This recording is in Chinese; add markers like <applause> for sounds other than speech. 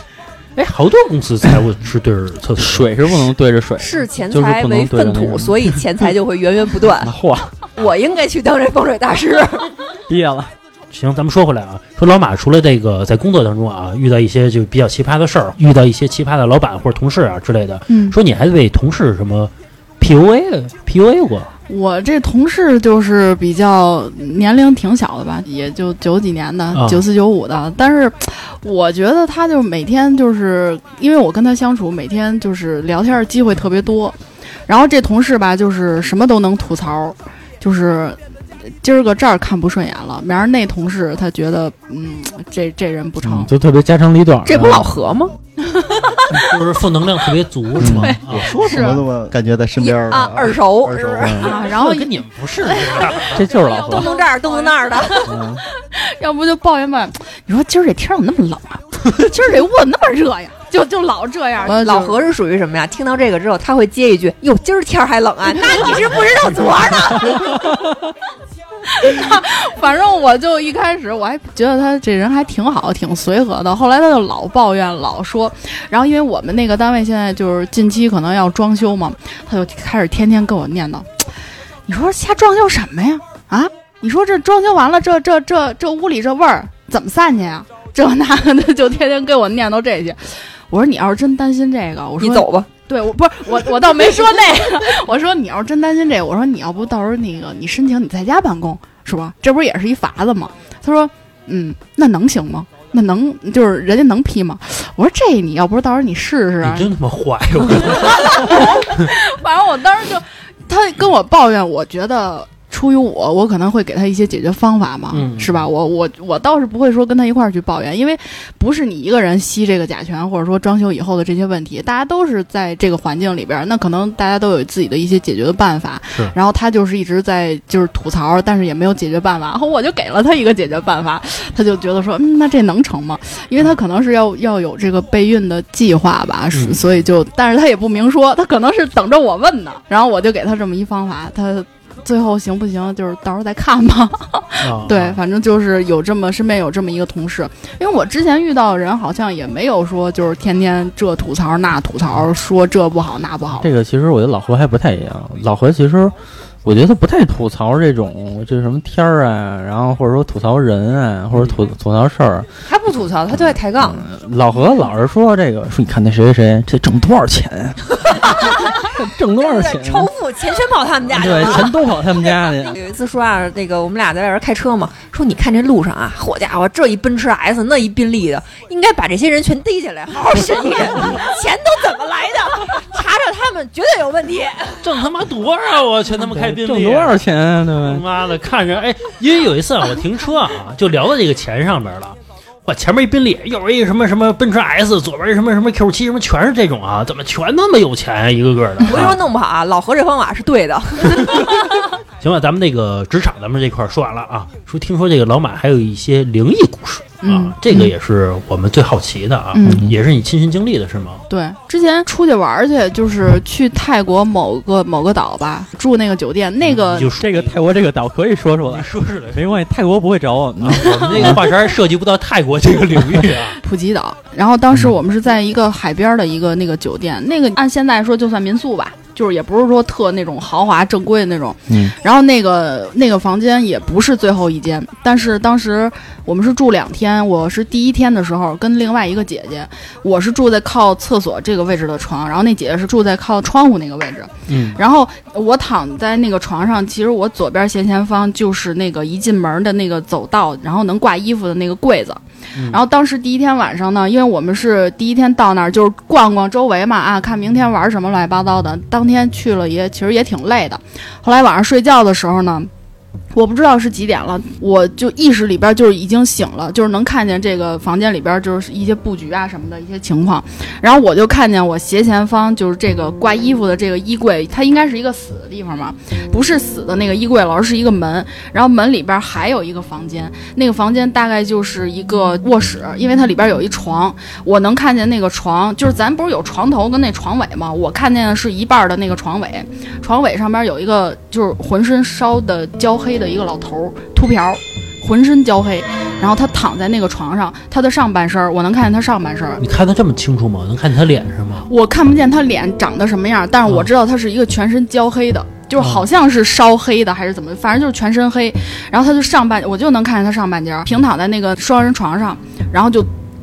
哎，好多公司财务是对着厕所的水是不能对着水，视钱就是财不能为对着粪那土，个。所以钱财就会源源不断 <laughs> 嚯，我应该去当这风水大师。毕业了，行，咱们说回来啊，说老马除了这个在工作当中啊，遇到一些就比较奇葩的事儿，遇到一些奇葩的老板或者同事啊之类的，嗯，说你还为同事什么 PUA PUA 过，我这同事就是比较年龄挺小的吧，也就九几年的啊，九四九五的。但是我觉得他就每天就是因为我跟他相处，每天就是聊天的机会特别多。然后这同事吧，就是什么都能吐槽，就是今儿个这儿看不顺眼了，明儿那同事他觉得嗯，这这人不成嗯，就特别家长里短儿啊。 <laughs> 这不老何吗？ <laughs> 就是负能量特别足是吗？啊我说是怎么那么感觉在身边儿呢啊，耳熟耳是熟不是？ <laughs> 嗯啊，然后跟你们不 <laughs> 是那样这就是老动何，动这儿，动动那儿 <laughs> 的。嗯要不就抱怨抱怨，你说今儿这天儿怎么那么冷啊？今儿这屋怎么那么热呀？就就老这样，老何是属于什么呀？听到这个之后，他会接一句：“哟，今儿天儿还冷 <laughs> 啊！”那你是不知道昨儿呢。 <laughs> 反正我就一开始我还觉得他这人还挺好，挺随和的。后来他就老抱怨，老说，然后因为我们那个单位现在就是近期可能要装修嘛，他就开始天天跟我念叨：“你说瞎装修什么呀？啊，你说这装修完了，这这这这屋里这味儿怎么散去呀？这那个的，就天天跟我念叨这些。”我说：“你要是真担心这个，我说你走吧，对我不是我，我倒没说那个。 <laughs> 我说你要是真担心这个，我说你要不到时候那个你申请你在家办公是吧？这不是也是一法子吗？他说，嗯，那能行吗？那能就是人家能批吗？我说这你要不是到时候你试试、的，啊你，真他妈坏！我跟你说 <laughs> 反正我当时就他跟我抱怨，我觉得。出于我，我可能会给他一些解决方法嘛，嗯是吧？我我我倒是不会说跟他一块儿去抱怨，因为不是你一个人吸这个甲醛，或者说装修以后的这些问题，大家都是在这个环境里边儿，那可能大家都有自己的一些解决的办法是。然后他就是一直在就是吐槽，但是也没有解决办法。然后我就给了他一个解决办法，他就觉得说，嗯，那这能成吗？因为他可能是要要有这个备孕的计划吧，是嗯所以就，但是他也不明说，他可能是等着我问呢。然后我就给他这么一方法，他最后行不行，就是到时候再看吧。啊 <laughs> 对，反正就是有这么身边有这么一个同事，因为我之前遇到的人好像也没有说就是天天这吐槽那吐槽，说这不好那不好。这个其实我觉得老何还不太一样，老何其实我觉得他不太吐槽这种这什么天儿啊，然后或者说吐槽人啊，或者吐吐槽事儿。他不吐槽，他就爱抬杠。老何老是说这个，说你看那谁谁谁这挣多少钱 <laughs> 呀、挣多少钱对，？仇富钱全跑他们家去对，了。钱都跑他们 <laughs> 家去。有一次说啊，那个我们俩在外边开车嘛，说你看这路上啊，好家伙，这一奔驰 S，那一宾利的，应该把这些人全逮起来，好好审一审， <laughs> 钱都怎么来的，查查他们绝对有问题。挣他妈多少啊！全他妈开宾对利，挣多少钱啊？对他吧？妈的，看着哎，因为有一次啊，我停车啊，就聊到这个钱上边了。哇，前面一宾利，右边一什么什么奔驰 S，左边一什么什么 Q 7什么全是这种啊，怎么全他妈有钱啊，一个个的我跟你说啊。弄不好啊，老何这方法是对的，行吧，咱们那个职场咱们这块儿说完了啊，说听说这个老马还有一些灵异故事啊，嗯这个也是我们最好奇的啊，嗯也是你亲身经历的是吗？对，之前出去玩儿去，就是去泰国某个某个岛吧，住那个酒店，那个你就说这个 <laughs> 泰国这个岛可以说出你啊来，说出来，没关系，泰国不会找我们的。我们这个画圈儿涉及不到泰国这个领域 <laughs> 啊。普吉岛。然后当时我们是在一个海边儿的一个那个酒店，那个按现在说就算民宿吧，就是也不是说特那种豪华正规的那种。嗯，然后那个呃那个房间也不是最后一间，但是当时我们是住两天，我是第一天的时候跟另外一个姐姐，我是住在靠厕所这个位置的床，然后那姐姐是住在靠窗户那个位置。嗯，然后我躺在那个床上，其实我左边斜前方就是那个一进门的那个走道，然后能挂衣服的那个柜子。然后当时第一天晚上呢，因为我们是第一天到那儿，就是逛逛周围嘛，啊，看明天玩什么乱七八糟的。当天去了也其实也挺累的。后来晚上睡觉的时候呢，我不知道是几点了，我就意识里边就是已经醒了，就是能看见这个房间里边就是一些布局啊什么的一些情况。然后我就看见我斜前方就是这个挂衣服的这个衣柜，它应该是一个死的地方嘛，不是死的那个衣柜了，而是一个门。然后门里边还有一个房间，那个房间大概就是一个卧室，因为它里边有一床，我能看见那个床，就是咱不是有床头跟那床尾吗？我看见的是一半儿的那个床尾，床尾上边有一个就是浑身烧的焦黑的一个老头儿，秃瓢儿，浑身焦黑，然后他躺在那个床上，他的上半身儿我能看见他上半身儿，你看他这么清楚吗？能看见他脸是吗？我看不见他脸长得什么样，但是我知道他是一个全身焦黑的，就是好像是烧黑的还是怎么，反正就是全身黑。然后他就上半，我就能看见他上半截儿平躺在那个双人床上，然后就